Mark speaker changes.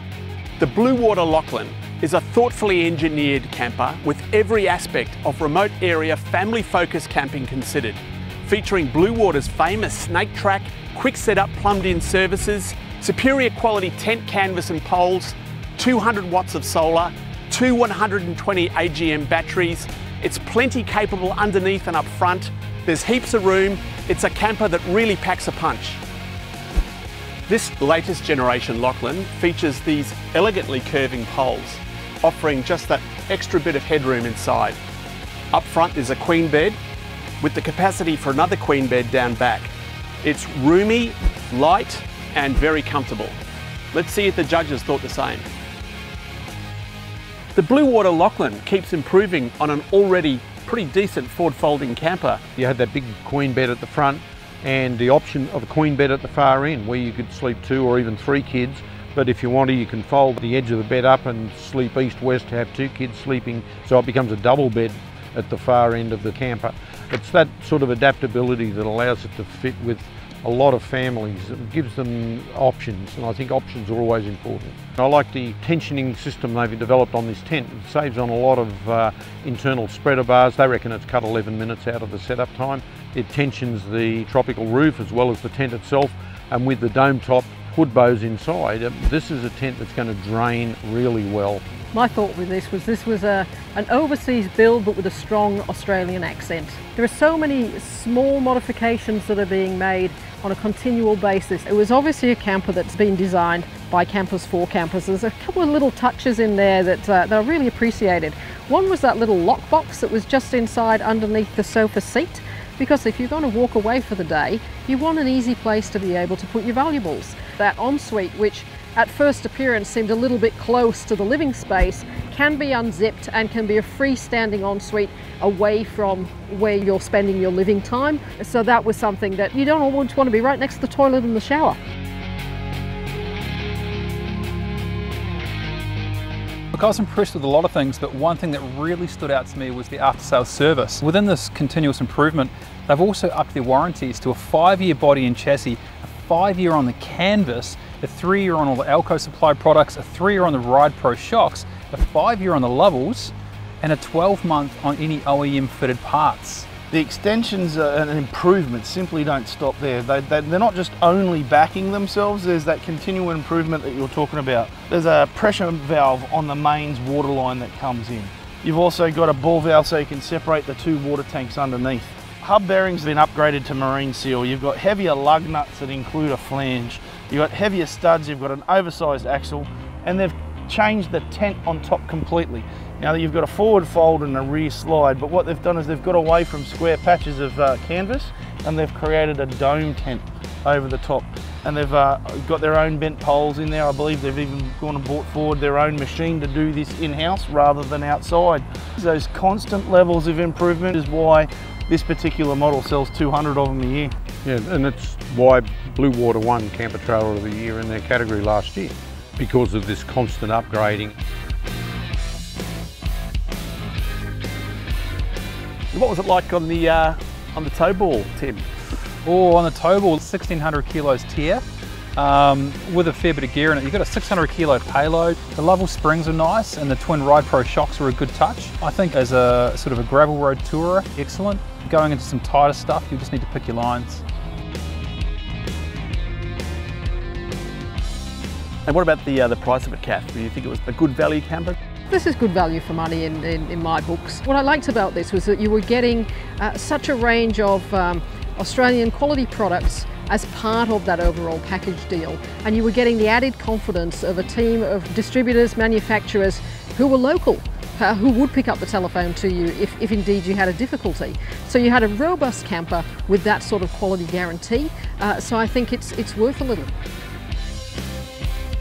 Speaker 1: The Bluewater Lachlan is a thoughtfully engineered camper with every aspect of remote area family focused camping considered, featuring Bluewater's famous snake track, quick setup plumbed in services, superior quality tent canvas and poles, 200 watts of solar, two 120 AGM batteries. It's plenty capable underneath and up front. There's heaps of room. It's a camper that really packs a punch. This latest generation Lachlan features these elegantly curving poles, offering just that extra bit of headroom inside. Up front is a queen bed with the capacity for another queen bed down back. It's roomy, light and very comfortable. Let's see if the judges thought the same. The Bluewater Lachlan keeps improving on an already pretty decent forward folding camper.
Speaker 2: You had that big queen bed at the front and the option of a queen bed at the far end where you could sleep two or even three kids. But if you want to, you can fold the edge of the bed up and sleep east-west to have two kids sleeping. So it becomes a double bed at the far end of the camper. It's that sort of adaptability that allows it to fit with a lot of families. It gives them options, and I think options are always important. I like the tensioning system they've developed on this tent. It saves on a lot of uh, internal spreader bars. They reckon it's cut 11 minutes out of the setup time. It tensions the tropical roof as well as the tent itself, and with the dome top hood bows inside, um, this is a tent that's going to drain really well.
Speaker 3: My thought with this was this was a, an overseas build but with a strong Australian accent. There are so many small modifications that are being made on a continual basis. It was obviously a camper that's been designed by campers for campers. There's a couple of little touches in there that uh, they're really appreciated. One was that little lockbox that was just inside underneath the sofa seat because if you're going to walk away for the day, you want an easy place to be able to put your valuables. That ensuite, which at first appearance seemed a little bit close to the living space, can be unzipped and can be a freestanding ensuite away from where you're spending your living time. So that was something that you don't always want to be right next to the toilet and the shower.
Speaker 4: Look, I was impressed with a lot of things, but one thing that really stood out to me was the after sales service. Within this continuous improvement, they've also upped their warranties to a five year body and chassis, a five year on the canvas, a three year on all the AL-KO supply products, a three year on the Ride Pro shocks, a five year on the levels, and a 12 month on any OEM fitted parts.
Speaker 5: The extensions and improvements simply don't stop there. They, they, they're not just only backing themselves, there's that continual improvement that you're talking about. There's a pressure valve on the mains water line that comes in. You've also got a ball valve so you can separate the two water tanks underneath. Hub bearings have been upgraded to marine seal. You've got heavier lug nuts that include a flange. You've got heavier studs, you've got an oversized axle, and they've changed the tent on top completely. Now that you've got a forward fold and a rear slide, but what they've done is they've got away from square patches of uh, canvas and they've created a dome tent over the top. And they've uh, got their own bent poles in there. I believe they've even gone and bought forward their own machine to do this in-house rather than outside. Those constant levels of improvement is why this particular model sells 200 of them a year.
Speaker 2: Yeah, and it's why Bluewater won Camper Trailer of the Year in their category last year, because of this constant upgrading.
Speaker 1: What was it like on the uh, on the tow ball, Tim?
Speaker 4: Oh, on the tow ball, 1600 kilos tier. Um, with a fair bit of gear in it. You've got a 600 kilo payload. The level springs are nice and the twin Ride Pro shocks are a good touch. I think as a sort of a gravel road tourer, excellent. Going into some tighter stuff, you just need to pick your lines.
Speaker 1: And what about the uh, the price of it, Kath? Do you think it was a good value camper?
Speaker 3: This is good value for money in, in, in my books. What I liked about this was that you were getting uh, such a range of um, Australian quality products as part of that overall package deal. And you were getting the added confidence of a team of distributors, manufacturers who were local. Uh, who would pick up the telephone to you if, if indeed you had a difficulty. So you had a robust camper with that sort of quality guarantee. Uh, so I think it's, it's worth a little.